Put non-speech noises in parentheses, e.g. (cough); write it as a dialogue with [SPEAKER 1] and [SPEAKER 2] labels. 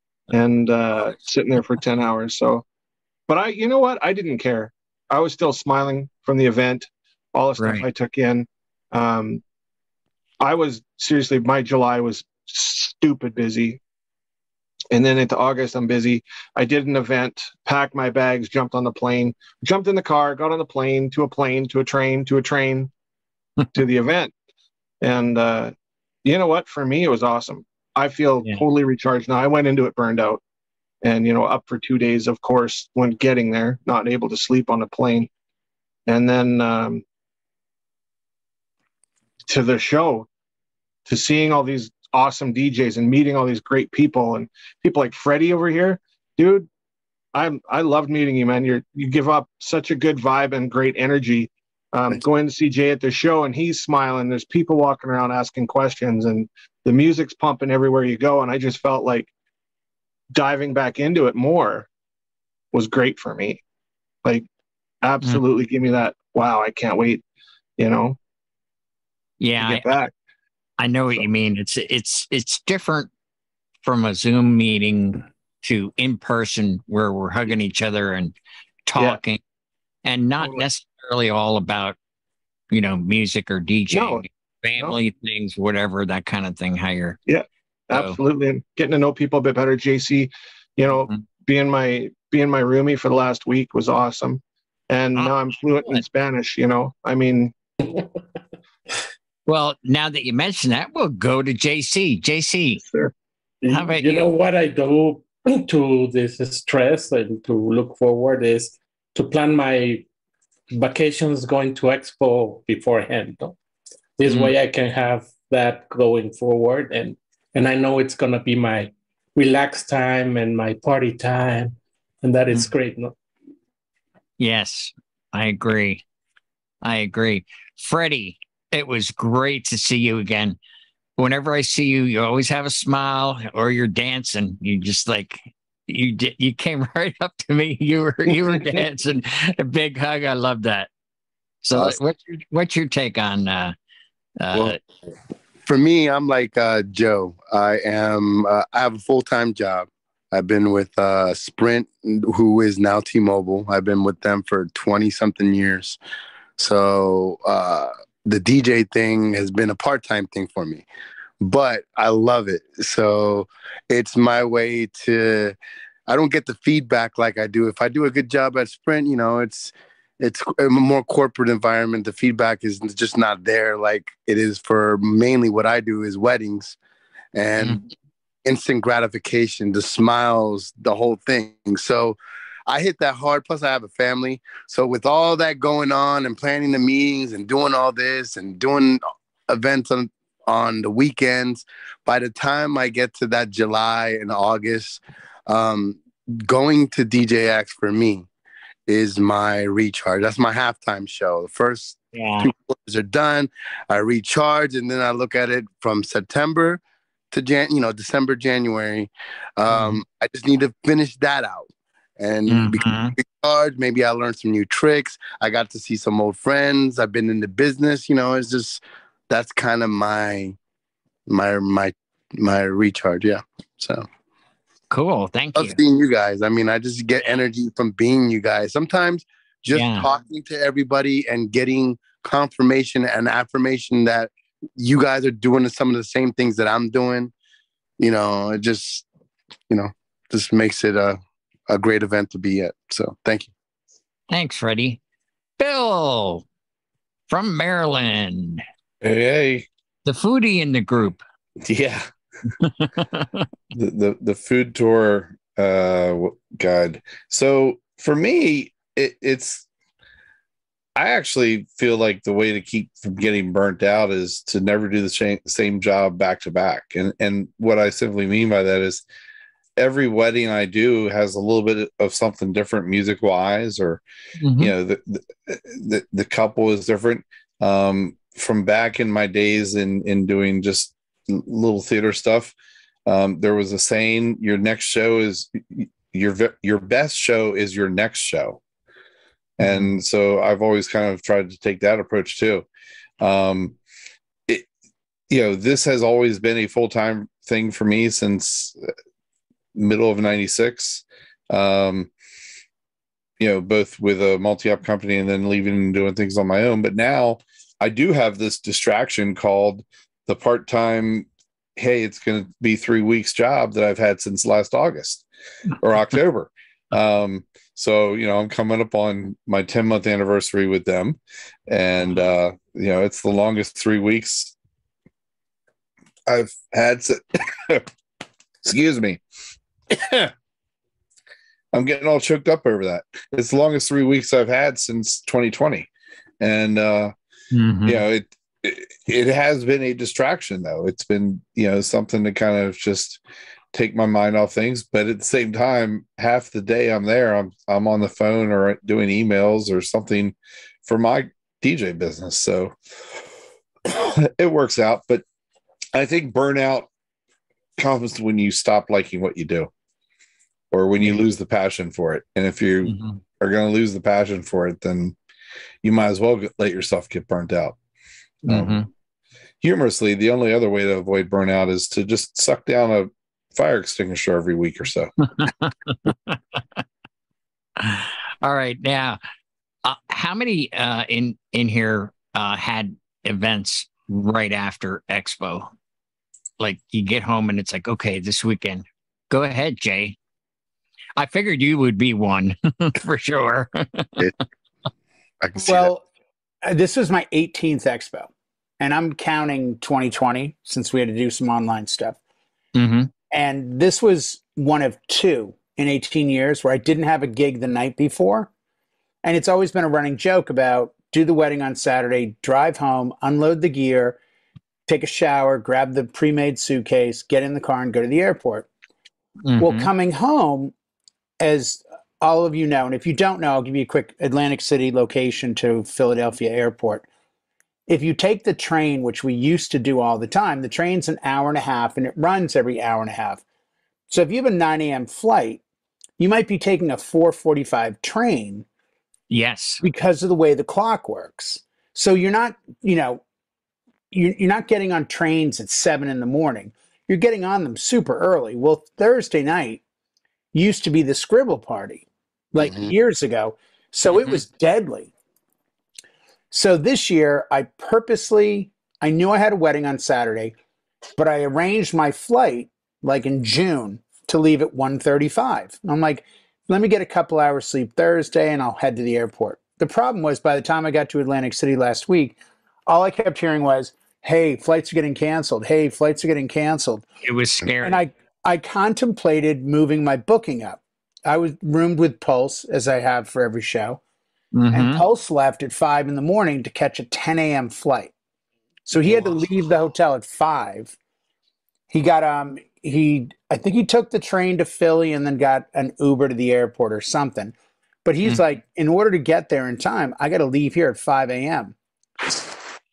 [SPEAKER 1] and uh, sitting there for 10 hours. So, but I, you know what? I didn't care. I was still smiling from the event, all the stuff
[SPEAKER 2] Right.
[SPEAKER 1] I took in. Um, I was seriously, my July was stupid busy. And then into August, I'm busy. I did an event, packed my bags, jumped on the plane, jumped in the car, got on the plane to a plane to a train to a train (laughs) to the event. And uh, you know what? For me, it was awesome. I feel
[SPEAKER 2] Yeah.
[SPEAKER 1] totally recharged now. I went into it burned out and, you know, up for two days, of course, when getting there, not able to sleep on a plane. And then um, to the show, to seeing all these awesome DJs and meeting all these great people and people like Freddie over here, dude. I'm I loved meeting you, man. You're you give up such a good vibe and great energy. Um, going to see Jay at the show and he's smiling. There's people walking around asking questions and the music's pumping everywhere you go. And I just felt like diving back into it more was great for me. Like, absolutely give me that. Wow, I can't wait. You know,
[SPEAKER 2] Yeah, I,
[SPEAKER 1] get back.
[SPEAKER 2] I know what you mean. It's it's it's different from a Zoom meeting to in person where we're hugging each other and talking, and not
[SPEAKER 1] Totally.
[SPEAKER 2] necessarily all about you know music or DJ
[SPEAKER 1] No,
[SPEAKER 2] family things, whatever that kind of thing. How you're So-
[SPEAKER 1] Absolutely, and getting to know people a bit better. JC, you know,
[SPEAKER 2] Mhm.
[SPEAKER 1] being my being my roomie for the last week was awesome, and
[SPEAKER 2] Ah,
[SPEAKER 1] now I'm fluent in. Spanish. You know, I mean, (laughs)
[SPEAKER 2] Well, now that you mention that, we'll go to JC. JC,
[SPEAKER 3] Sure.
[SPEAKER 2] How about
[SPEAKER 3] you
[SPEAKER 2] you?
[SPEAKER 3] know what I do (clears throat) to this stress and to look forward is to plan my vacations going to expo beforehand. This
[SPEAKER 2] Mhm.
[SPEAKER 3] way I can have that going forward and and I know it's gonna be my relaxed time and my party time. And that is great. No?
[SPEAKER 2] yes, I agree. I agree. Freddie, it was great to see you again. Whenever I see you, you always have a smile or you're dancing. You just like you did you came (laughs) right up to me. You were you were (laughs) dancing. A big hug. I love that. So
[SPEAKER 4] Awesome.
[SPEAKER 2] what's your what's your take on uh uh
[SPEAKER 4] Well, for me, I'm like uh, Joe. I am. Uh, I have a full time job. I've been with uh, Sprint, who is now T-Mobile. I've been with them for twenty something years. So uh, the DJ thing has been a part time thing for me, but I love it. So it's my way to. I don't get the feedback like I do. If I do a good job at Sprint, you know, it's it's a more corporate environment. The feedback is just not there like it is for mainly what I do is weddings and mm-hmm. instant gratification, the smiles, the whole thing. So I hit that hard. Plus, I have a family. So with all that going on and planning the meetings and doing all this and doing events on on the weekends, by the time I get to that July and August, um, going to DJX for me is my recharge. That's my halftime show. The first
[SPEAKER 2] yeah.
[SPEAKER 4] two quarters are done. I recharge, and then I look at it from September to Jan, you know, December, January. Um, I just need to finish that out and
[SPEAKER 2] Mhm.
[SPEAKER 4] recharged. Maybe I learned some new tricks. I got to see some old friends. I've been in the business. You know, it's just that's kind of my my my my recharge. Yeah. So
[SPEAKER 2] Cool. Thank
[SPEAKER 4] love
[SPEAKER 2] you.
[SPEAKER 4] seeing you guys. I mean, I just get energy from being you guys. Sometimes just
[SPEAKER 2] Yeah.
[SPEAKER 4] talking to everybody and getting confirmation and affirmation that you guys are doing some of the same things that I'm doing, you know, it just, you know, just makes it a, a great event to be at. So thank you.
[SPEAKER 2] Thanks, Freddie. Bill from Maryland,
[SPEAKER 5] Hey,
[SPEAKER 2] the foodie in the group.
[SPEAKER 5] yeah. (laughs) the, the the food tour uh w- guide. So for me, it, it's I actually feel like the way to keep from getting burnt out is to never do the same same job back to back. And and what I simply mean by that is every wedding I do has a little bit of something different music wise or
[SPEAKER 2] Mhm.
[SPEAKER 5] you know the, the the couple is different. Um from back in my days in in doing just little theater stuff um there was a saying your next show is your your best show is your next show. And so i've always kind of tried to take that approach too. Um it you know this has always been a full-time thing for me since middle of 96 um you know, both with a multi-op company and then leaving and doing things on my own. But now I do have this distraction called the part-time, hey, it's going to be three weeks job that I've had since last August or (laughs) October. Um, so, you know, I'm coming up on my 10 month anniversary with them. And, uh, you know, it's the longest three weeks I've had. si- (coughs) Excuse me. (coughs) I'm getting all choked up over that. It's the longest three weeks I've had since 2020, and uh,
[SPEAKER 2] Mhm.
[SPEAKER 5] you know it, it. It has been a distraction, though. It's been you know something to kind of just take my mind off things. But at the same time, half the day I'm there, I'm I'm on the phone or doing emails or something for my DJ business. So (coughs) it works out. But I think burnout comes when you stop liking what you do or when you lose the passion for it. And if you
[SPEAKER 2] Mhm.
[SPEAKER 5] are going to lose the passion for it, then you might as well get, let yourself get burnt out. Um,
[SPEAKER 2] Mhm.
[SPEAKER 5] humorously, the only other way to avoid burnout is to just suck down a fire extinguisher every week or so. (laughs)
[SPEAKER 2] All right. Now, uh, how many uh, in in here uh, had events right after Expo? Like you get home and it's like, okay, this weekend. Go ahead, Jay. I figured you would be one (laughs) for sure.
[SPEAKER 4] I can see that.
[SPEAKER 6] Well, uh, this was my 18th expo. and I'm counting 2020 since we had to do some online stuff.
[SPEAKER 2] hmm
[SPEAKER 6] And this was one of two in 18 years where I didn't have a gig the night before. And it's always been a running joke about do the wedding on Saturday, drive home, unload the gear, take a shower, grab the pre made suitcase, get in the car, and go to the airport. Well,
[SPEAKER 2] Mhm.
[SPEAKER 6] coming home, as all of you know, and if you don't know, I'll give you a quick Atlantic City location to Philadelphia Airport. If you take the train, which we used to do all the time, the train's an hour and a half and it runs every hour and a half. So if you have a 9 a.m. flight, you might be taking a 445 train
[SPEAKER 2] Yes.
[SPEAKER 6] because of the way the clock works. So you're not, you know, you're, you're not getting on trains at seven in the morning. You're getting on them super early. Well, Thursday night used to be the scribble party, like
[SPEAKER 4] Mhm.
[SPEAKER 6] years ago. So it
[SPEAKER 2] Mhm.
[SPEAKER 6] was deadly. So this year, I purposely, I knew I had a wedding on Saturday, but I arranged my flight like in June to leave at 1.35. I'm like, let me get a couple hours sleep Thursday and I'll head to the airport. The problem was by the time I got to Atlantic City last week, all I kept hearing was, hey, flights are getting canceled. Hey, flights are getting canceled.
[SPEAKER 2] It was scary.
[SPEAKER 6] And I, I contemplated moving my booking up. I was roomed with Pulse, as I have for every show. And
[SPEAKER 2] Mhm.
[SPEAKER 6] Pulse left at five in the morning to catch a 10 a.m. flight. So he had to leave the hotel at five. He got um he I think he took the train to Philly and then got an Uber to the airport or something. But he's
[SPEAKER 2] Hmm.
[SPEAKER 6] like, in order to get there in time, I got to leave here at 5 a.m.